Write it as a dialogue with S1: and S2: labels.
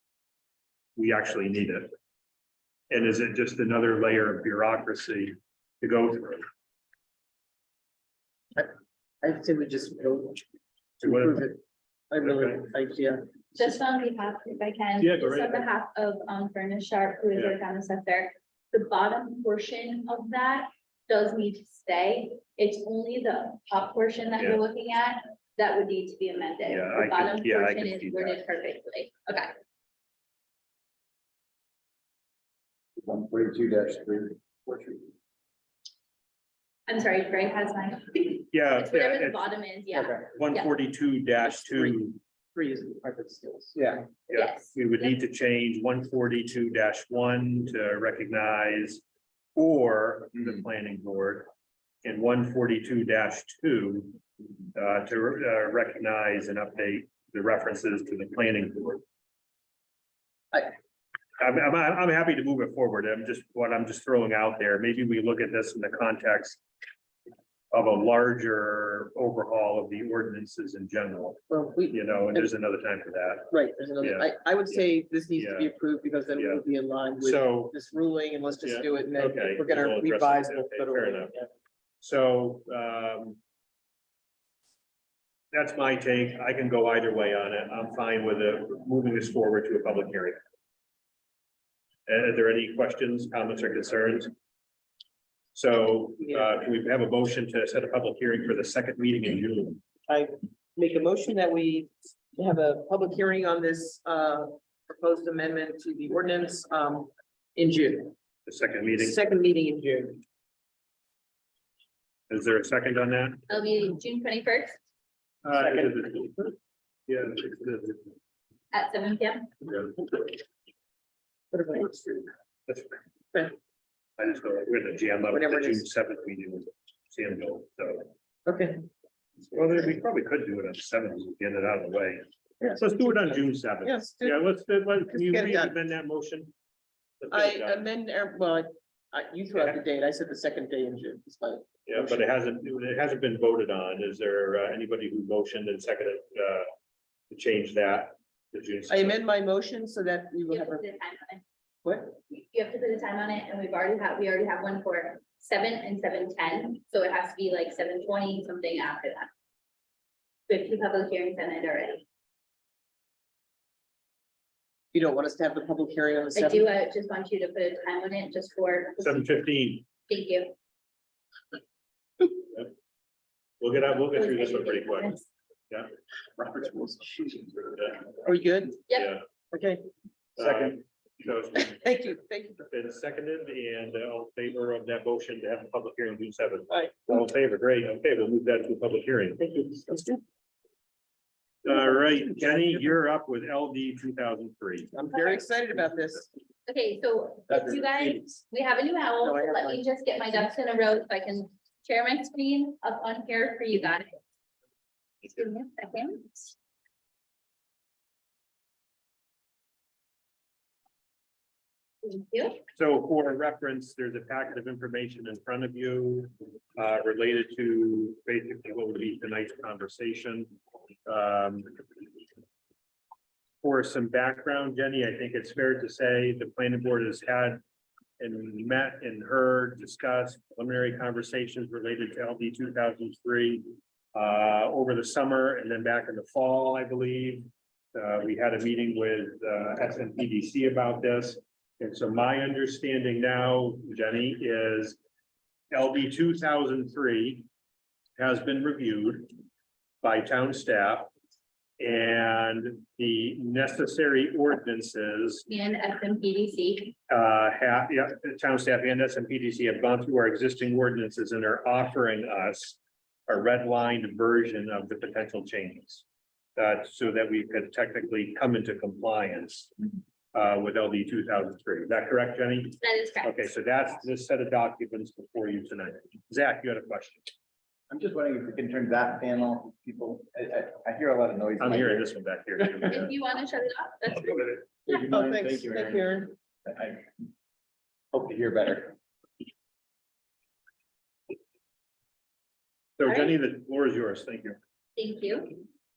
S1: We actually need it. And is it just another layer of bureaucracy to go through?
S2: I'd say we just don't
S1: To what-
S2: approve it. I really, I, yeah,
S3: Just on behalf, if I can.
S1: Yeah, go
S3: just
S1: right
S3: On
S1: ahead.
S3: behalf of um Furnace Sharp, who is
S1: Yeah.
S3: our town assessor, the bottom portion of that does need to stay. It's only the top portion that
S1: Yeah.
S3: you're looking at that would need to be amended.
S1: Yeah, I
S3: The
S1: could-
S3: bottom
S1: yeah, I
S3: portion
S1: could
S3: is
S1: see that.
S3: worded perfectly. Okay,
S4: One forty-two dash three.
S3: I'm sorry, Greg has mine.
S1: Uh, Yeah,
S3: It's whatever the
S1: yeah,
S3: bottom is, yeah,
S2: okay,
S1: one forty-two two,
S2: three is private skills.
S4: Yeah.
S1: yeah,
S3: yes.
S1: we would need to change one forty-two one to recognize. Or the planning board and one forty-two two. Uh, to uh, recognize and update the references to the planning board. I,
S2: I-
S1: I'm, I'm, I'm happy to move it forward. I'm just, what I'm just throwing out there, maybe we look at this in the context. Of a larger overhaul of the ordinances in general,
S2: Well, we,
S1: you know, and there's another time for that.
S2: right, there's another,
S1: Yeah.
S2: I, I would say this needs to be approved because then
S1: Yeah.
S2: we'll be in line with
S1: So,
S2: this ruling and let's just
S1: Yeah.
S2: do it and then
S1: Okay.
S2: we're gonna
S1: We'll address it.
S2: revise. the
S1: Okay,
S2: federal
S1: fair
S2: ruling.
S1: enough. so, um. That's my take. I can go either way on it. I'm fine with it, moving this forward to a public hearing. Uh, Are there any questions, comments or concerns? So, uh, can we have a motion to set a public hearing for the second meeting in June?
S2: I make a motion that we have a public hearing on this uh proposed amendment to the ordinance um in June,
S1: The second meeting,
S2: second meeting in June.
S1: is there a second on that?
S3: It'll be June twenty-first
S1: Uh, Yeah. it's- it's- it's-
S3: at seven P M.
S1: yeah.
S2: What about it?
S1: That's fine.
S2: Yeah.
S1: I just go, we're gonna jam up
S2: Whatever
S1: the
S2: it
S1: June
S2: is.
S1: seventh meeting with Sam Gold, so.
S2: Okay,
S1: Well, then we probably could do it on seventh, get it out of the way.
S2: Yeah.
S1: So let's do it on June seventh.
S2: yes,
S1: Yeah, let's, do- let, can you
S2: get it done.
S1: amend that motion? Let's get it
S2: I
S1: done.
S2: amend, er, well, I, you threw out the date, I said the second day in June, it's fine.
S1: Yeah, but it hasn't, it hasn't been voted on. Is there uh, anybody who motioned and seconded, uh, to change that to June?
S2: I
S1: 7th?
S2: amend my motion so that we will
S3: You
S2: have
S3: have to
S2: a,
S3: put a time on it.
S2: what?
S3: you have to put a time on it, and we've already had, we already have one for seven and seven ten, so it has to be like seven twenty, something after that. We have two public hearings on it already.
S2: You don't want us to have the public hearing on the
S3: I do,
S2: seventh?
S3: I just want you to put a time on it just for,
S1: Seven
S3: thank
S1: fifteen.
S3: you.
S1: We'll get out, we'll get through this one pretty quick.
S4: Robert's rules.
S2: Are we good?
S3: Yep.
S1: Yeah. Uh,
S2: Okay,
S1: Second. So it's been-
S2: thank you, thank you.
S1: been seconded and uh, all in favor of that motion to have a public hearing June seventh.
S2: All right,
S1: All in favor, great. Okay, we'll move that to a public hearing.
S2: thank you. That's good.
S1: All right, Jenny, you're up with LD two thousand three.
S2: I'm very excited about this.
S3: Okay, so you guys, we have a new owl,
S2: No, I have
S3: let
S2: mine.
S3: me just get my ducks in a row so I can share my screen up on here for you guys. Just Give me a second. Thank you.
S1: So for reference, there's a packet of information in front of you uh, related to basically what would be tonight's conversation. Um, For some background, Jenny, I think it's fair to say the planning board has had and met and heard, discussed preliminary conversations related to LD two thousand three uh, over the summer and then back in the fall, I believe. Uh, We had a meeting with uh, S N P D C about this. And so my understanding now, Jenny, is LB two thousand three has been reviewed by town staff. And the necessary ordinances,
S3: And SMPDC,
S1: uh, have, yeah, the town staff and S M P D C have gone through our existing ordinances and are offering us a redlined version of the potential changes. Uh, so that we could technically come into compliance uh, with LD two thousand three. Is that correct, Jenny?
S3: that is correct.
S1: Okay, so that's the set of documents before you tonight. Zach, you had a question.
S4: I'm just wondering if we can turn that panel, people, I, I, I hear a lot of noise.
S1: I'm hearing this one back here.
S3: If you want to shut it off, that's,
S4: Would you
S2: Oh,
S4: mind?
S2: thanks,
S4: Thank you,
S2: thank you,
S4: Erin.
S2: Erin.
S4: I I Hope to hear better.
S1: So Jenny, the floor is yours. Thank you.
S3: thank you.